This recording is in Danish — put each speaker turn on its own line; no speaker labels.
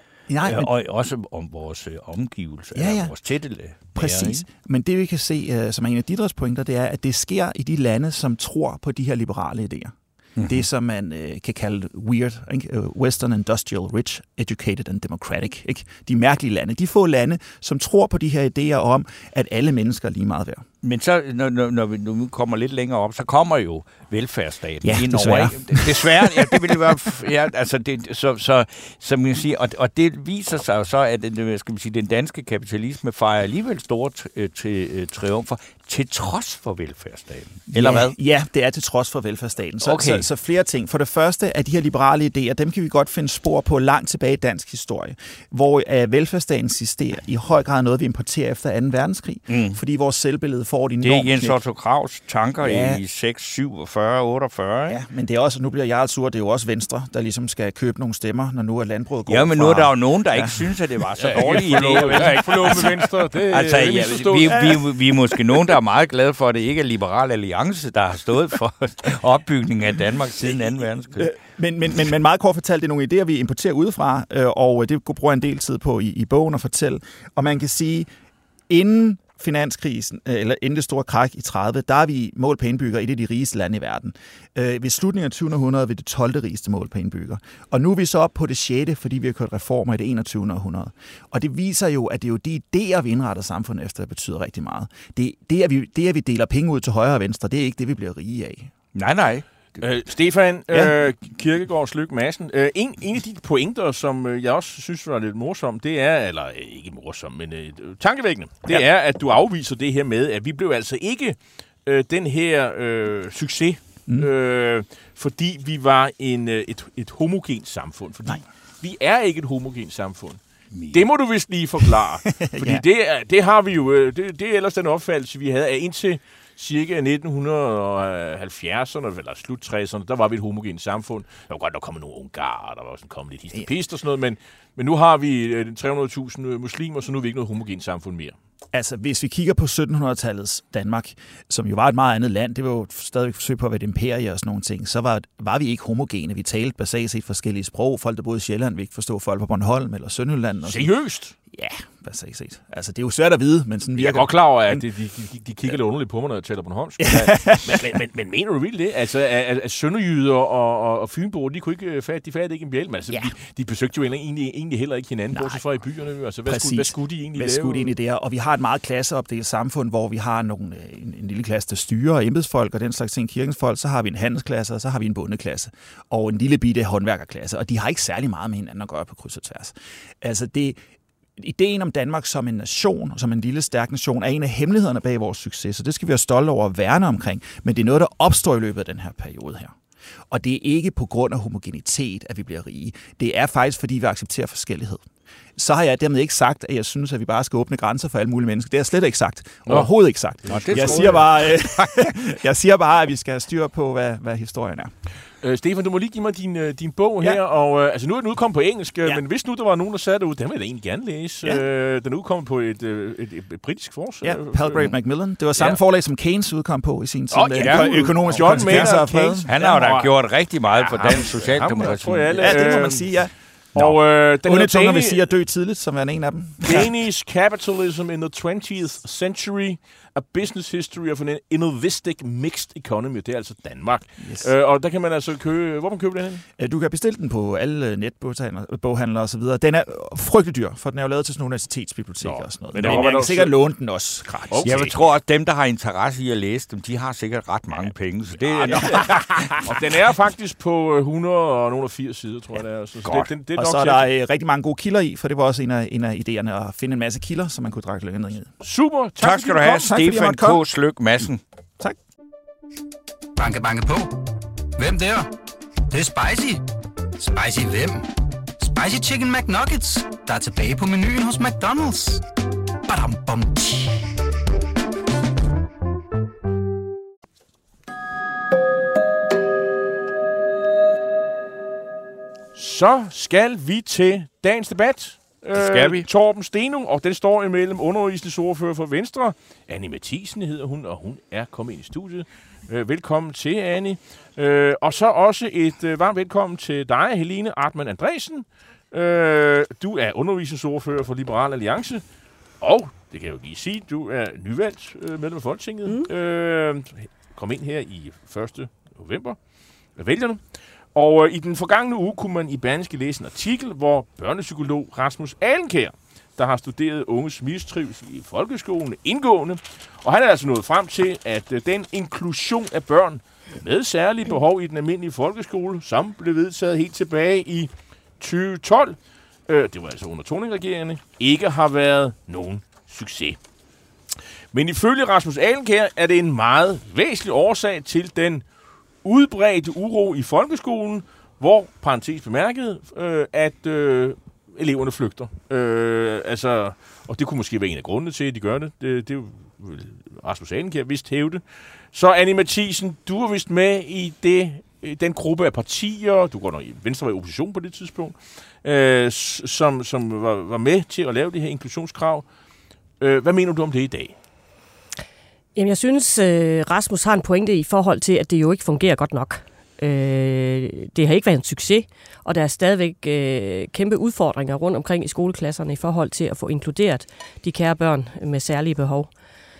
Nej,
Øh,
men,
og også om vores øh, omgivelser,
Ja, ja.
vores tætte
præcis.
ikke?
Men det vi kan se, øh, som er en af Didrets pointer, det er, at det sker i de lande, som tror på de her liberale idéer. Mm-hmm. Det, som man øh, kan kalde weird, ikke? Øh, western Industrial, Rich, Educated and Democratic. Ikke? De mærkelige lande. De få lande, som tror på de her idéer om, at alle mennesker er lige meget værd.
Men så, når, når, når vi nu kommer lidt længere op, så kommer jo velfærdsstaten
Ja,
ind
desværre.
over. Desværre, ja, det vil jo være... Ja, altså det, så, så, så man kan sige, og, og det viser sig jo så, at skal man sige, den danske kapitalisme fejrer alligevel store t- øh, til, øh, triumfer, til trods for velfærdsstaten. Eller
ja,
hvad?
Ja, det er til trods for velfærdsstaten. Så,
Okay.
så, så flere ting. For det første er de her liberale idéer, dem kan vi godt finde spor på langt tilbage i dansk historie, hvor uh, velfærdsstaten eksisterer i høj grad noget, vi importerer efter 2. verdenskrig, mm. fordi vores selvbillede får et
Det er Jens. Otto Kravs tanker
Ja.
i 6, 47, 48.
Ja, men det er også, nu bliver jeg sur, det er jo også Venstre, der ligesom skal købe nogle stemmer, når nu er landbruget går
Ja, men
fra...
nu er der jo nogen, der ikke synes, at det var så dårlig
Jeg
idé.
er ikke forlovet med Venstre. Det
Altså,
er
ja, vi, vi, vi er måske nogen, der er meget glade for, at det ikke er Liberal Alliance, der har stået for opbygningen af Danmark siden 2. verdenskrig.
Men, men, men, men meget kort fortalt, det er nogle idéer, vi importerer udefra, øh, og det bruger jeg en del tid på i, i bogen at fortælle. Og man kan sige, inden finanskrisen, øh, eller inden det store krak i 30, der er vi mål på indbygger et af de rigeste lande i verden. Øh, ved slutningen af 20. århundrede er vi det 12. rigeste mål på indbygger. Og nu er vi så op på det 6., fordi vi har kørt reformer i det 21. århundrede. Og det viser jo, at det er jo de idéer, vi indretter samfundet efter, der betyder rigtig meget. Det, det, at vi, det, at vi deler penge ud til højre og venstre, det er ikke det, vi bliver rige af.
Nej, nej.
Øh, Stefan
Ja.
øh, Kirkegaard Slyk Madsen, øh, en, en af de pointer, som øh, jeg også synes var lidt morsom, det er, eller øh, ikke morsom, men øh, tankevækkende, det
Ja.
er, at du afviser det her med, at vi blev altså ikke øh, den her øh, succes, mm. øh, fordi vi var en, øh, et, et homogent samfund. Fordi
Nej.
vi er ikke et homogent samfund. Det må du vist lige forklare. Fordi
Ja.
det, er, det har vi jo, øh, det, det er ellers den opfattelse, vi havde, at indtil cirka 1970'erne, eller slut 60'erne, der var vi et homogent samfund. Der var godt nok kommet nogle ungarer, der var også kommet lidt histopist og sådan noget, men, men nu har vi øh, 300.000 muslimer, så nu er vi ikke noget homogent samfund mere.
Altså, hvis vi kigger på 1700-tallets Danmark, som jo var et meget andet land, det var jo stadig et forsøg på at være et imperie og sådan nogle ting, så var, var vi ikke homogene. Vi talte basalt set forskellige sprog. Folk, der boede i Sjælland, vi ikke forstå folk på Bornholm eller Sønderjylland. Og sådan.
Seriøst?
Ja, basalt set. Altså, det er jo svært at vide, men sådan
Jeg er
virker
godt klar over, at de, de, de, de kigger lidt underligt på mig, når jeg taler på Bornholmsk. men, men, men, men, mener du virkelig det? Altså, at, at, sønderjyder og, og, og fynboer, de kunne ikke øh, fat, de fattede ikke en bjælm. Altså,
Ja.
de, de besøgte jo egentlig, egentlig heller ikke hinanden, bortset fra i byerne. Altså, hvad,
Præcis.
skulle, hvad skulle de egentlig
Hvad
lave?
skulle det egentlig der? Og vi har et meget klasseopdelt samfund, hvor vi har nogle, øh, en, en lille klasse, der styrer embedsfolk og den slags ting, kirkens folk, så har vi en handelsklasse, og så har vi en bondeklasse, og en lille bitte håndværkerklasse, og de har ikke særlig meget med hinanden at gøre på kryds og tværs. Altså det, ideen om Danmark som en nation, som en lille stærk nation, er en af hemmelighederne bag vores succes, så det skal vi være stolte over at værne omkring, men det er noget, der opstår i løbet af den her periode her. Og det er ikke på grund af homogenitet, at vi bliver rige. Det er faktisk, fordi vi accepterer forskellighed. Så har jeg dermed ikke sagt, at jeg synes, at vi bare skal åbne grænser for alle mulige mennesker. Det har jeg slet ikke sagt. Overhovedet ikke sagt.
det
jeg, siger
jeg.
bare, øh, jeg siger bare, at vi skal have styr på, hvad, hvad historien er.
Øh, Stefan, du må lige give mig din, øh, din bog
Ja.
her. Og, øh, altså, nu er den udkommet på engelsk, øh,
Ja.
men hvis nu der var nogen, der sagde derude, den vil jeg da egentlig gerne læse.
Ja.
Øh, den udkommet på et, et, et, et britisk fors.
Ja, Palgrave Macmillan. Det var samme
Ja.
forlag, som Keynes udkom på i sin tid. Med
ja.
ø- økonomiske
John Maynard. Keynes.
Han har jo da. Gjort rigtig meget for dansk socialdemokrati.
tror jeg alle-
Ja, det må
Øh,
man sige, ja.
Og øh, den
Onde tunger vil sige at dø tidligt, som er en af dem.
Danish Capitalism in the 20th Century, A Business History of an Innovistic Mixed Economy. Det er altså Danmark.
Yes.
Øh, og der kan man altså købe... Hvor man købe den hen?
Øh, Du kan bestille den på alle øh, netboghandlere og så videre. Den er frygtelig dyr, for den er jo lavet til sådan nogle universitetsbiblioteket
Nå,
og sådan noget.
men
Men,
der
kan
også-
sikkert låne den også gratis.
Okay.
Jeg tror at dem, der har interesse i at læse dem, de har sikkert ret mange penge. Så det er
Og den er faktisk på øh, 180 sider, tror jeg, det er. Så, så det, den, det er
Og
nok
så er der øh, rigtig mange gode kilder i, for det var også en af, en af idéerne at finde en masse kilder, som man kunne længere ned i.
Super. Tak,
Tak skal du have, Stefan. K. Slyk Madsen.
Tak.
Banke, banke på. Hvem der? Det, det er spicy. Spicy hvem? Spicy Chicken McNuggets, der er tilbage på menuen hos McDonald's. Badum, bom, tji.
Så skal vi til dagens debat. Det
skal vi.
Torben Steno, og den står imellem undervisningsordfører for Venstre. Annie Mathisen hedder hun, og hun er kommet ind i studiet. Øh, velkommen til, Annie. Øh, og så også et øh, varmt velkommen til dig, Helene Artmann Andresen. Øh, du er undervisningsordfører for Liberal Alliance. Og, det kan jeg jo lige sige, du er nyvalgt øh, medlem af Folketinget. Mm. Øh, kom ind her i 1. november vælgerne. Og øh, i den forgangne uge kunne man i Berlingske læse en artikel, hvor børnepsykolog Rasmus Alenkær, der har studeret unges mistrivsel i folkeskolen indgående, og han er altså nået frem til, at øh, den inklusion af børn med særlige behov i den almindelige folkeskole, som blev vedtaget helt tilbage i 2012, øh, det var altså under Toning-regeringen, ikke har været nogen succes. Men ifølge Rasmus Alenkær er det en meget væsentlig årsag til den udbredt uro i folkeskolen, hvor, parentes bemærket, øh, at øh, eleverne flygter. Øh, altså, og det kunne måske være en af grundene til, at de gør det. Det, det er Rasmus Alenkær vist hævde. Så Annie Mathisen, du er vist med i det, den gruppe af partier, du går nok i Venstre var i opposition på det tidspunkt, øh, som, som var, var med til at lave det her inklusionskrav. Øh, hvad mener du om det i dag?
Jamen, jeg synes, øh, Rasmus har en pointe i forhold til, at det jo ikke fungerer godt nok. Øh, det har ikke været en succes, og der er stadigvæk øh, kæmpe udfordringer rundt omkring i skoleklasserne i forhold til at få inkluderet de kære børn med særlige behov.